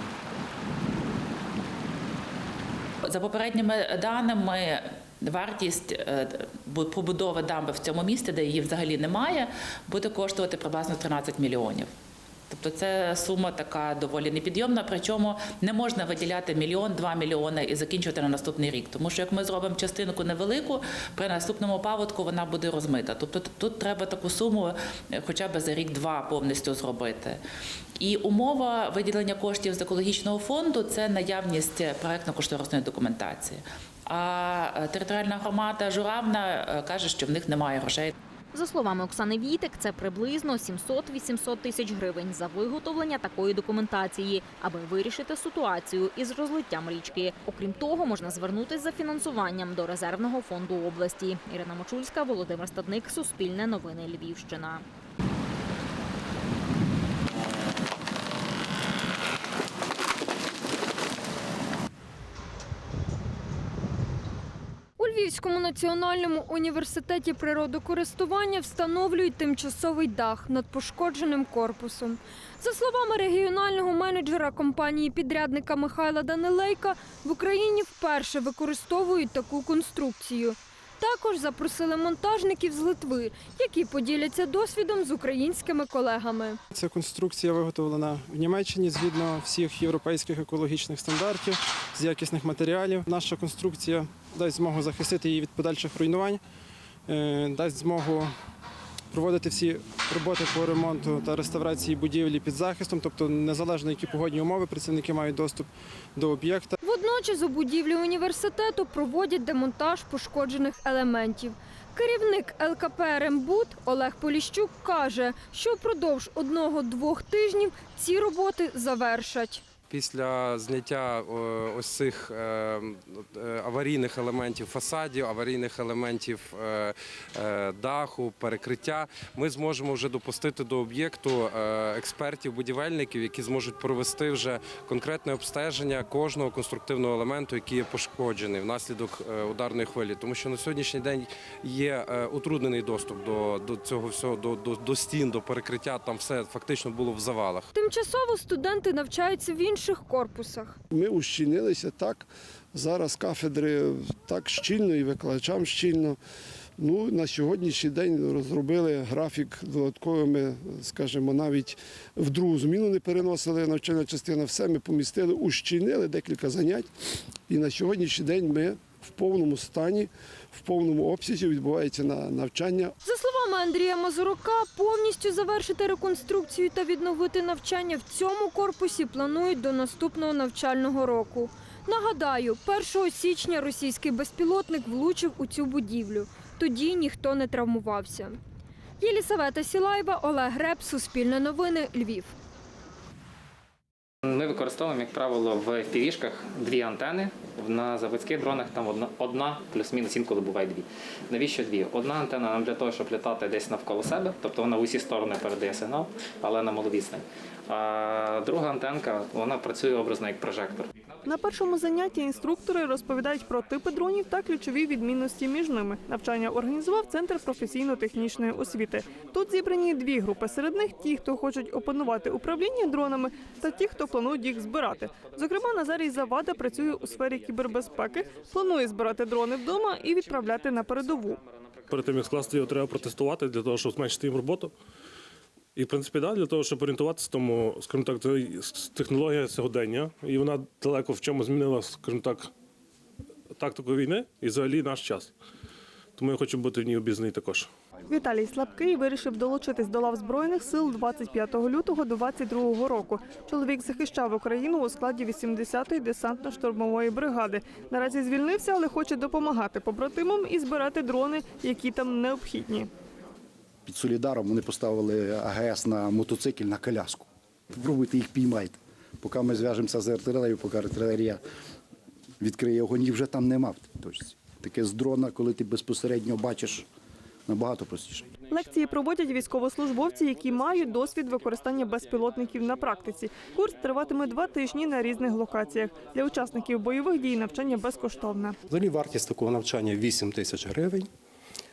За попередніми даними, вартість е, бу- дамби в цьому місті, де її взагалі немає, буде коштувати приблизно 13 мільйонів. Тобто це сума така доволі непідйомна. Причому не можна виділяти мільйон, два мільйони і закінчувати на наступний рік. Тому що як ми зробимо частинку невелику, при наступному паводку вона буде розмита. Тобто тут треба таку суму е, хоча б за рік-два повністю зробити. І умова виділення коштів з екологічного фонду це наявність проектно-кошторисної документації. А е, територіальна громада Журавна е, каже, що в них немає грошей. За словами Оксани Війтик, це приблизно 700-800 тисяч гривень за виготовлення такої документації, аби вирішити ситуацію із розлиттям річки. Окрім того, можна звернутися за фінансуванням до резервного фонду області. Ірина Мочульська, Володимир Стадник, Суспільне новини Львівщина. У Львівському національному університеті природокористування встановлюють тимчасовий дах над пошкодженим корпусом. За словами регіонального менеджера компанії підрядника Михайла Данилейка, в Україні вперше використовують таку конструкцію. Також запросили монтажників з Литви, які поділяться досвідом з українськими колегами. Ця конструкція виготовлена в Німеччині згідно всіх європейських екологічних стандартів з якісних матеріалів. Наша конструкція дасть змогу захистити її від подальших руйнувань, е, дасть змогу проводити всі роботи по ремонту та реставрації будівлі під захистом, тобто незалежно які погодні умови, працівники мають доступ до об'єкта. Водночас у будівлі університету проводять демонтаж пошкоджених елементів. Керівник ЛКП «Рембуд» Олег Поліщук каже, що впродовж одного-двох тижнів ці роботи завершать. Після зняття ось цих е, е, аварійних елементів фасадів, аварійних елементів е, е, даху, перекриття, ми зможемо вже допустити до об'єкту е, експертів-будівельників, які зможуть провести вже конкретне обстеження кожного конструктивного елементу, який є пошкоджений внаслідок е, ударної хвилі. Тому що на сьогоднішній день є е, утруднений доступ до, цього всього, до, до, до стін, до перекриття. Там все фактично було в завалах. Тимчасово студенти навчаються в інших корпусах. Ми ущинилися так. Зараз кафедри так щільно і викладачам щільно. Ну, на сьогоднішній день розробили графік додатково. Ми, скажімо, навіть в другу зміну не переносили навчальна частина. Все ми помістили, ущільнили декілька занять. І на сьогоднішній день ми в повному стані в повному обсязі відбувається на навчання. За словами Андрія Мазурука, повністю завершити реконструкцію та відновити навчання в цьому корпусі планують до наступного навчального року. Нагадаю, 1 січня російський безпілотник влучив у цю будівлю. Тоді ніхто не травмувався. Єлісавета Сілаєва, Олег Греб, Суспільне новини, Львів. Ми використовуємо, як правило, в півішках дві антени. На заводських дронах там одна, одна плюс-мінус інколи буває дві. Навіщо дві? Одна антена нам для того, щоб літати десь навколо себе, тобто вона в усі сторони передає сигнал, але на маловісне. А друга антенка вона працює образно як прожектор. На першому занятті інструктори розповідають про типи дронів та ключові відмінності між ними. Навчання організував Центр професійно-технічної освіти. Тут зібрані дві групи. Серед них ті, хто хочуть опанувати управління дронами, та ті, хто планують їх збирати. Зокрема, Назарій Завада працює у сфері кібербезпеки, планує збирати дрони вдома і відправляти на передову. Перед тим як скласти його, треба протестувати для того, щоб зменшити їм роботу. І, в принципі, да, для того, щоб орієнтуватися тому, скажімо так, це технологія сьогодення, і вона далеко в чому змінила, скажімо так, тактику війни і взагалі наш час. Тому я хочу бути в ній обізнаний також. Віталій Слабкий вирішив долучитись до лав збройних сил 25 лютого до 22 року. Чоловік захищав Україну у складі 80-ї десантно-штурмової бригади. Наразі звільнився, але хоче допомагати побратимам і збирати дрони, які там необхідні. Під Солідаром вони поставили АГС на мотоцикль на коляску. Пробуйте їх піймайте. Поки ми зв'яжемося з артилерією, поки артилерія відкриє огонь, їх вже там нема в точці. Таке з дрона, коли ти безпосередньо бачиш, набагато простіше. Лекції проводять військовослужбовці, які мають досвід використання безпілотників на практиці. Курс триватиме два тижні на різних локаціях. Для учасників бойових дій навчання безкоштовне. Взагалі вартість такого навчання 8 тисяч гривень.